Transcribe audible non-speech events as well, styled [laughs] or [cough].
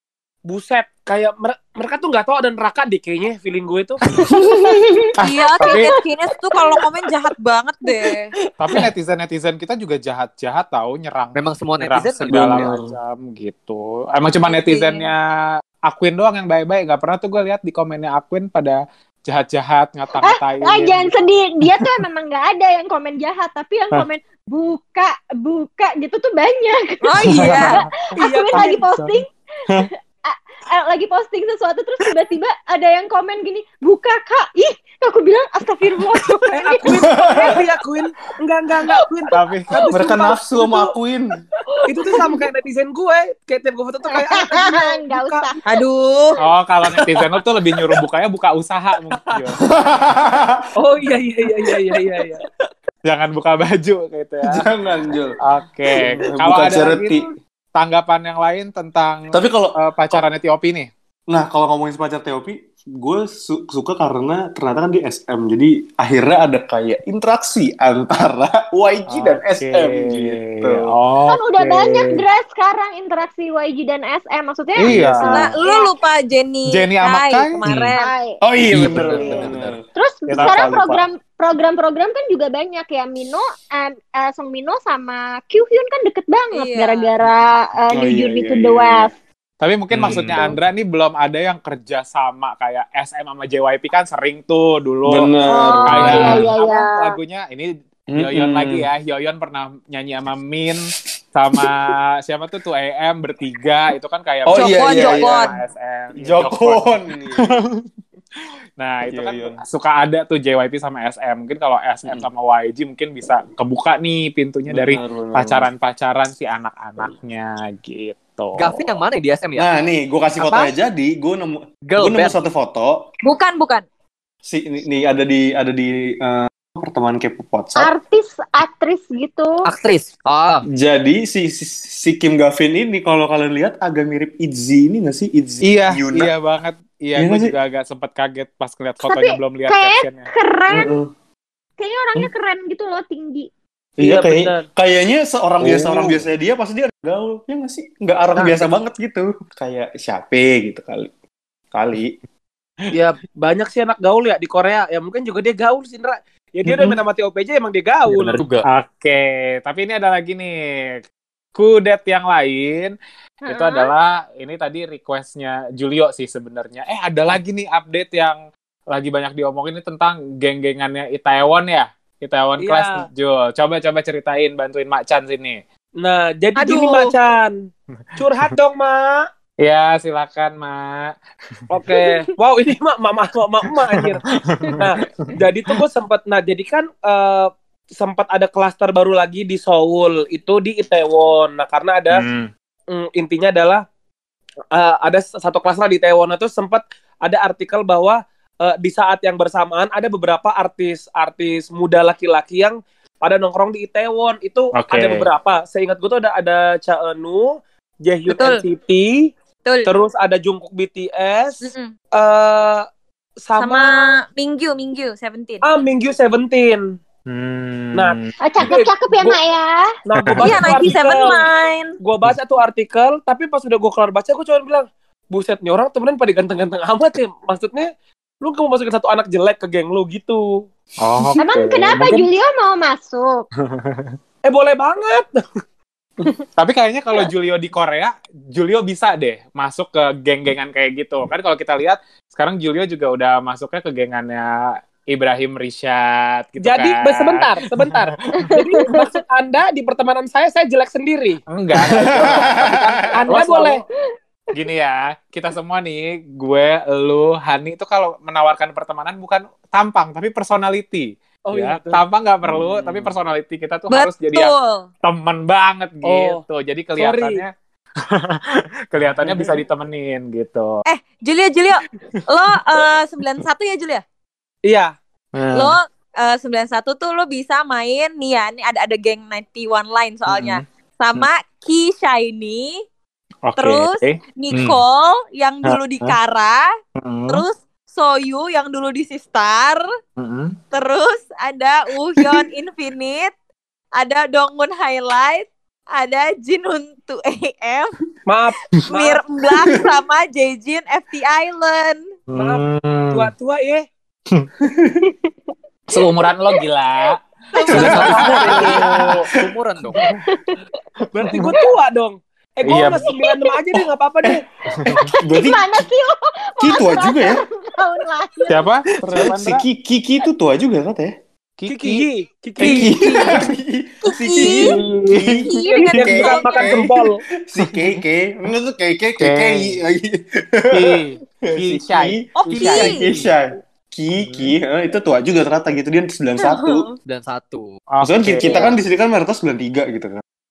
buset kayak mer- mereka tuh nggak tahu ada neraka deh kayaknya feeling gue tuh. [laughs] Iya, Tapi- Kines tuh kalau komen jahat banget deh. Tapi netizen-netizen kita juga jahat-jahat tahu nyerang Memang semua netizen segala macam gitu. Emang cuma netizennya Aquin doang yang baik-baik. Gak pernah tuh gue lihat di komennya Aquin pada jahat-jahat ngata-ngatain. Ah, jangan sedih. Dia tuh memang nggak ada yang komen jahat, tapi yang komen buka, buka gitu tuh banyak. Oh iya. [laughs] Iya, Aku kan? lagi posting, lagi posting sesuatu terus tiba-tiba ada yang komen gini, buka kak, ih, aku bilang astagfirullah. [laughs] Eh, akuin, eh, akuin, enggak, enggak, enggak, akuin. Tapi Tapi Mereka nafsu sama akuin. Itu tuh sama kayak netizen gue, kayak tiap gue foto tuh kayak ah, [laughs] Nggak buka. usah. Aduh. oh kalau netizen tuh lebih nyuruh bukanya buka usaha mungkin. [laughs] Oh iya iya iya iya iya iya. iya. Jangan buka baju gitu ya. Jangan, Jul. Oke, kalau Buka ada charity. lagi tuh tanggapan yang lain tentang Tapi kalau eh, pacarannya Tiopi nih. Nah, kalau ngomongin pacar TOP, gue su- suka karena ternyata kan di SM. Jadi akhirnya ada kayak interaksi antara [laughs] YG dan Oke. SM gitu. Oh, Kan udah banyak Dra sekarang interaksi YG dan SM. Maksudnya Iya. Nah, lu lupa Jenny. Jenny sama Kai Kai. kemarin. Hai. Oh iya Iya, bener. bener, bener. Terus Ya, sekarang lupa, lupa. Program program-program kan juga banyak ya Mino eh, eh, Song Mino sama Kyuhyun kan deket banget Iya. gara-gara eh, Oh, New iya, Journey iya, to iya, the iya. West. Tapi mungkin Hmm. maksudnya Andra nih belum ada yang kerja sama kayak SM sama JYP kan sering tuh dulu. Bener. Oh, Kayak iya, iya, apa iya. lagunya ini Yoyon Mm-mm. lagi ya. Yoyon pernah nyanyi sama Min sama [laughs] siapa tuh tuh AM bertiga itu kan kayak Oh iya Jokon, iya Jokon. iya. SM. Iya, Jokon. Nah, itu kan Yoyon. suka ada tuh JYP sama SM. Mungkin kalau SM Hmm. sama YG mungkin bisa kebuka nih pintunya dari Bener, bener. pacaran-pacaran si anak-anaknya gitu. Gavin yang mana di SM ya? Nah nih, gue kasih Apa? fotonya jadi, gue nemu, Girl gue nemu band. satu foto. Bukan, bukan. Si ini, ini ada di ada di eh, pertemuan K-pop WhatsApp. Artis, aktris gitu. Aktris. Ah, Jadi si, si si Kim Gavin ini kalau kalian lihat agak mirip Itzy ini gak sih? Itzy Iya, Yuna. iya banget. Iya, Iya gue juga agak sempat kaget pas ngeliat Tapi fotonya belum lihat kayak- captionnya. Keren, Heeh. kayaknya orangnya keren gitu loh, tinggi. Iya, Iya, kayak, kayaknya seorang Oh. biasa orang biasa dia pasti dia gaul, ya nggak sih? Nggak orang Nah. biasa banget gitu. Kayak siapa gitu kali. Kali. Ya banyak sih anak gaul ya di Korea. Ya mungkin juga dia gaul sih, Indra. Ya dia udah Mm-mm. main sama TOPJ emang dia gaul. benar juga. Oke, tapi ini ada lagi nih. Kudet yang lain itu Heeh. adalah ini tadi requestnya Julio sih sebenarnya. Eh ada lagi nih update yang lagi banyak diomongin ini tentang geng-gengannya Itaewon ya. Itaewon Iya. Class Jul. Coba coba ceritain bantuin Mak Chan sini. Nah, jadi Aduh. gini Mak Chan. Curhat dong, Mak. Ya, silakan Mak. Oke. Wow, ini Mak, Mak, Mak, Mak, Mak, Mak, anjir. Nah, jadi tuh gue sempet, nah jadi kan eh, sempat ada klaster baru lagi di Seoul. Itu di Itaewon. Nah, karena ada Hmm. Mm, intinya adalah eh, ada satu klaster di Itaewon itu sempat ada artikel bahwa eh, di saat yang bersamaan ada beberapa artis-artis muda laki-laki yang pada nongkrong di Itaewon itu Oke. ada beberapa. Seingat gue tuh ada ada Cha Eun-woo, Jaehyun Betul. NCT, Betul. terus ada Jungkook BTS, Mm-mm. eh Sama, sama, Minggu, Minggu, Seventeen. ah Mingyu Seventeen. Hmm. Nah, Oh, cakep-cakep ya, Mak ya. Nah, gue baca Iya, 97 artikel. Line. Gue baca tuh artikel, tapi pas udah gue kelar baca, gue cuma bilang, buset nih orang temenan pada ganteng-ganteng amat ya. Maksudnya, lu gak mau masukin satu anak jelek ke geng lu gitu. Oh, Emang oke. kenapa Mungkin- Julio mau masuk? [laughs] Eh boleh banget. [laughs] Tapi kayaknya kalau Julio di Korea, Julio bisa deh masuk ke geng-gengan kayak gitu. Kan kalau kita lihat sekarang Julio juga udah masuknya ke gengannya Ibrahim Rishad gitu Jadi, kan. sebentar, sebentar. [laughs] Jadi, maksud Anda di pertemanan saya, saya jelek sendiri. Enggak. [laughs] Anda selalu- boleh. Gini ya, kita semua nih, gue, lu, Hani itu kalau menawarkan pertemanan bukan tampang, tapi personality. Oh ya, iya. betul. tampang nggak perlu, Hmm. tapi personality kita tuh harus jadi Betul. temen banget Oh, gitu. Jadi kelihatannya [laughs] kelihatannya bisa ditemenin gitu. Eh, Julio, Julio. Lo eh, 91 ya, Julio? Iya. Lo eh, 91 tuh lo bisa main nih ya, nih ada ada geng 91 line soalnya. Sama Ki Shiny, Oke. terus Nicole yang dulu di Kara, Hmm. terus Soyu yang dulu di Sistar, Hmm. terus ada Uhyun [laughs] Infinite, ada Dongwon Highlight, ada Jinhoon 2AM, Maaf, Mir Black sama Jejin FT Island. Hmm. tua-tua ya. [laughs] Seumuran lo gila. Sudah satu Umuran dong. Berarti gue tua dong. Eh, gue Iya. masih 96 aja deh, gak apa-apa deh. [laughs] Berarti Gimana sih lo? Ki tua juga ya? Tahun lahir. Siapa? Si Ki- Kiki itu tua juga katanya. Kiki. Kiki. Kiki. Si Kiki. Kiki Yang suka jempol. makan jempol. Si Keke. Enggak tuh Keke, Keke. Keke lagi. Ki. Ki Si Shai. Ki. Oh, Ki eh, itu tua juga ternyata gitu dia 91. Dan satu. Maksudnya Oke. kita kan di sini kan Mayoritas 93 gitu kan.